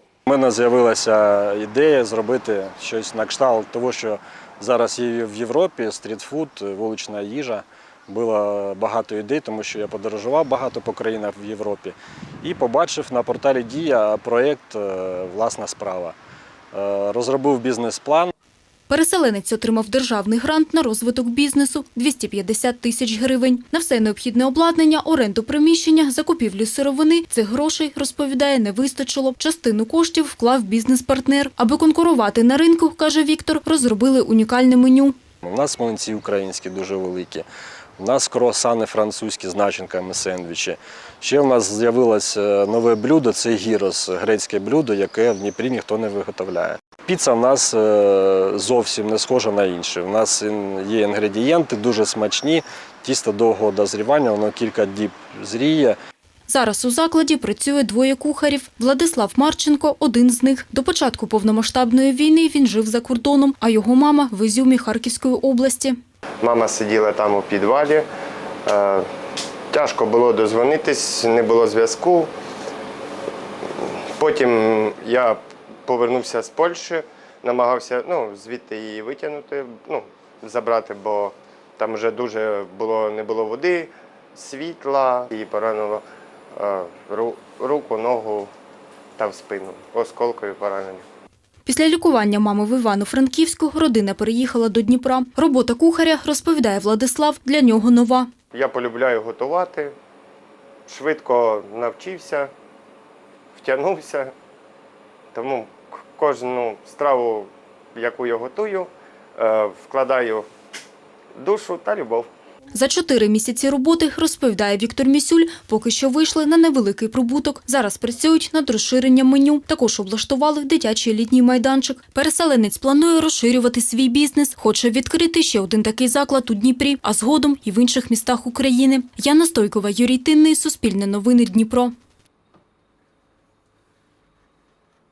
У мене з'явилася ідея зробити щось на кшталт того, що зараз є в Європі стрітфуд, вулична їжа. Було багато ідей, тому що я подорожував багато по країнах в Європі і побачив на порталі Дія проєкт е, Власна справа. Е, Розробив бізнес-план. Переселенець отримав державний грант на розвиток бізнесу – 250 тисяч гривень. На все необхідне обладнання, оренду приміщення, закупівлю сировини цих грошей, розповідає, не вистачило. Частину коштів вклав бізнес-партнер. Аби конкурувати на ринку, каже Віктор, розробили унікальне меню. У нас млинці українські дуже великі. У нас круасани французькі з начинками сендвічі. Ще в нас з'явилось е, нове блюдо це гірос, грецьке блюдо, яке в Дніпрі ніхто не виготовляє. Піца в нас е, зовсім не схожа на інше. У нас є інгредієнти дуже смачні, тісто довгого дозрівання, воно кілька діб зріє. Зараз у закладі працює двоє кухарів. Владислав Марченко – один з них. До початку повномасштабної війни він жив за кордоном, а його мама – в Ізюмі Харківської області. Мама сиділа там у підвалі. Е, Тяжко було дозвонитись, не було зв'язку. Потім я повернувся з Польщі, намагався ну, звідти її витягнути, ну, забрати, бо там вже дуже було, не було води, світла, її поранило е, ру- руку, ногу та в спину. Осколкові поранення. Після лікування мами в Івано-Франківську родина переїхала до Дніпра. Робота кухаря, розповідає Владислав, для нього нова. Я полюбляю готувати, швидко навчився, втягнувся. Тому кожну страву, яку я готую, е, вкладаю душу та любов. За чотири місяці роботи, розповідає Віктор Місюль, поки що вийшли на невеликий прибуток. Зараз працюють над розширенням меню. Також облаштували дитячий літній майданчик. Переселенець планує розширювати свій бізнес. Хоче відкрити ще один такий заклад у Дніпрі, а згодом і в інших містах України. Яна Стойкова, Юрій Тинний, Суспільне новини Дніпро.